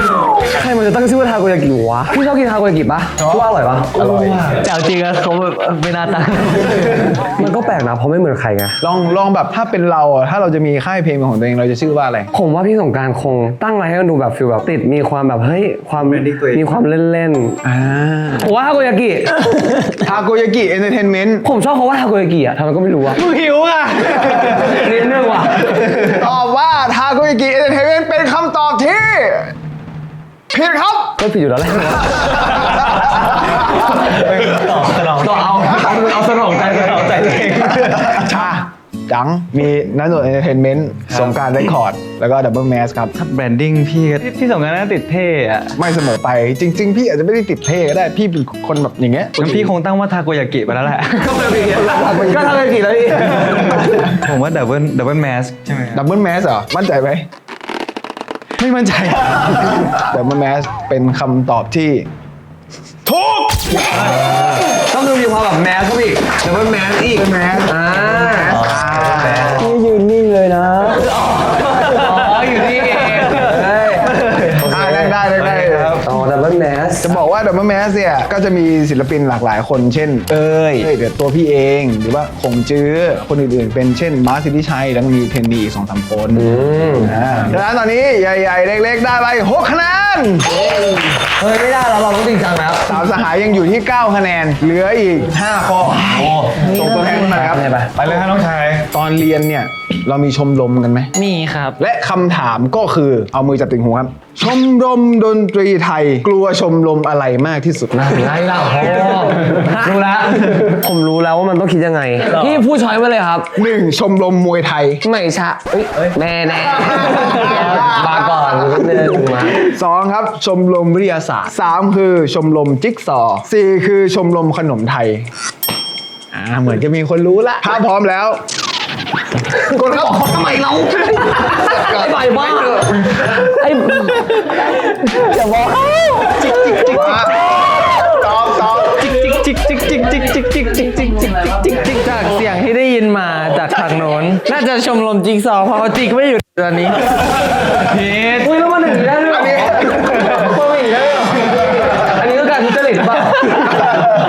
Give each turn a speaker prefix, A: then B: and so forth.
A: ใครมันจะตั้งชื่อว่าทาโกยากิวะพี่ชอบกินทาโกยากิปะพี่ว่าอร่อยปะ
B: อร่อย
C: แต่เอาจริงอะเขาไม่น่าตั้ง
A: มันก็แปลกนะเพราะไม่เหมือนใครไง
B: ลองลองแบบถ้าเป็นเราอะถ้าเราจะมีค่ายเพลงเป็นของตัวเองเราจะชื่อว่าอะไร
A: ผมว่าพี่สงกรารคงตั้งอะไรให้มันดูแบบฟิลแบบติดมีความแบบเฮ้ยความมีความเล่น
B: อ่า
A: ๆผมว่าทาโกยากิ
B: ทาโกยากิเอนเตอร์เทนเมนต์
A: ผมชอบเขาว่าทาโกยากิอะทำไมก็ไม่รู้อะ
B: หิวอะ
A: นิดนึงว่ะ
B: ตอบว่าทาโกยากิเอนเตอร์เทนเมนต์เป็นคำตอบที่ ผิดครับ
A: ก็ผิดอยู่แล้วแหละ
D: ตอบสนอง
A: ก็เอาเอาเอาสนองใจสนองใจตัวเอง
B: ชาจัง มีนักดนตรีเอนเตอร์เทนเมนต์สงกรารเรคคอร์ด แล้วก็ดับเบิลแมสครับ
D: ถ้าแบรนดิ้งพี่ก็พี่สงกรานต์น่าติดเท่อะ
B: ไม่เสมอไป จริง ๆ พี่อาจจะไม่ได้ติดเท่ก็ได้ พี่เป็นคนแบบอย่างเงี้ย
D: งั้นพี่คงตั้งว่าทาโกยากิไปแล้วแหละ
A: ก็ทาโกยากิแล้วพี่
D: ผมว่าดับเบิลดับเบิลแมสใช่ไหม
B: ดับเบิลแมสเหรอ มั่นใจไหม
D: ไม่มั่นใจ
B: ดับเบิลแมสเป็นคำตอบที่ ถูก
A: ต้องคือมีความแบบแมสเข้าไปอีกแต่ว่าแมสอีก
B: แมส
A: อ่า
B: จะบอกว่าดับเบิลแมสเนี่ย ก็จะมีศิลปินหลากหลายคน เช่น เอ้ยเดี๋ยวตัวพี่เอง หรือว่าคงจื้อ คนอื่นๆ เป็นเช่นมาร์สิทธิชัย แล้วก็มีเทนนีอีกสองสามคนอ่าดังนั้นตอนนี้ใหญ่ๆ เล็กๆ ได้ไป6คะแนน
A: เฮ้ยไม่ได้เราเราต้องจริงจังแล้ว
B: สาวสหายยังอยู่ที่ 9 คะแนน เหลืออีก 5 ข้อส่งตัวแทนขึ้นมาครับ
D: ไปเลยครับน้องชาย
B: ตอนเรียนเนี่ย เรามีชมรมกันไหม
C: มีครับ
B: และคำถามก็คือเอามือจับติ่งหูครับ ชมรมดนตรีไทย กลัวชมรมอะไรมากที่สุด
A: ไงล่ะพ่อรู้แล้ว ผมรู้แล้วว่ามันต้องคิดยังไง พี่พูดช้อยมาเลยครับ
B: หนึ่งชมรมมวยไทย
A: ไม่ชะเอ้ยแน่แน่มาก่อนนิดนึงมา
B: สองครับ ชมรมวิทยาศาสตร์สามคือชมรมจิ๊กซอว์สี่คือชมรมขนมไทย อ่าเหมือนจะมีคนรู้ละ ถ้าพร้อมแล้ว กดครับ
A: ทำไมเราไอ้ใบบ้าไอ้
B: ตอบอบ
C: จิกจิกจิกจิกจิกจิกจิกจิกจิกจิกจิกจิกจิกจากเสียงที่ได้ยินมาจากทางโน้นน่าจะชมรมจิกซอว์เพราะเขาจิกไม่อยู่ตอนนี้
A: หนึ่งได้ด้วยเหรอพวกมันอีกได้ด้วยเหรออันนี้ก็การทุจริตเปล่า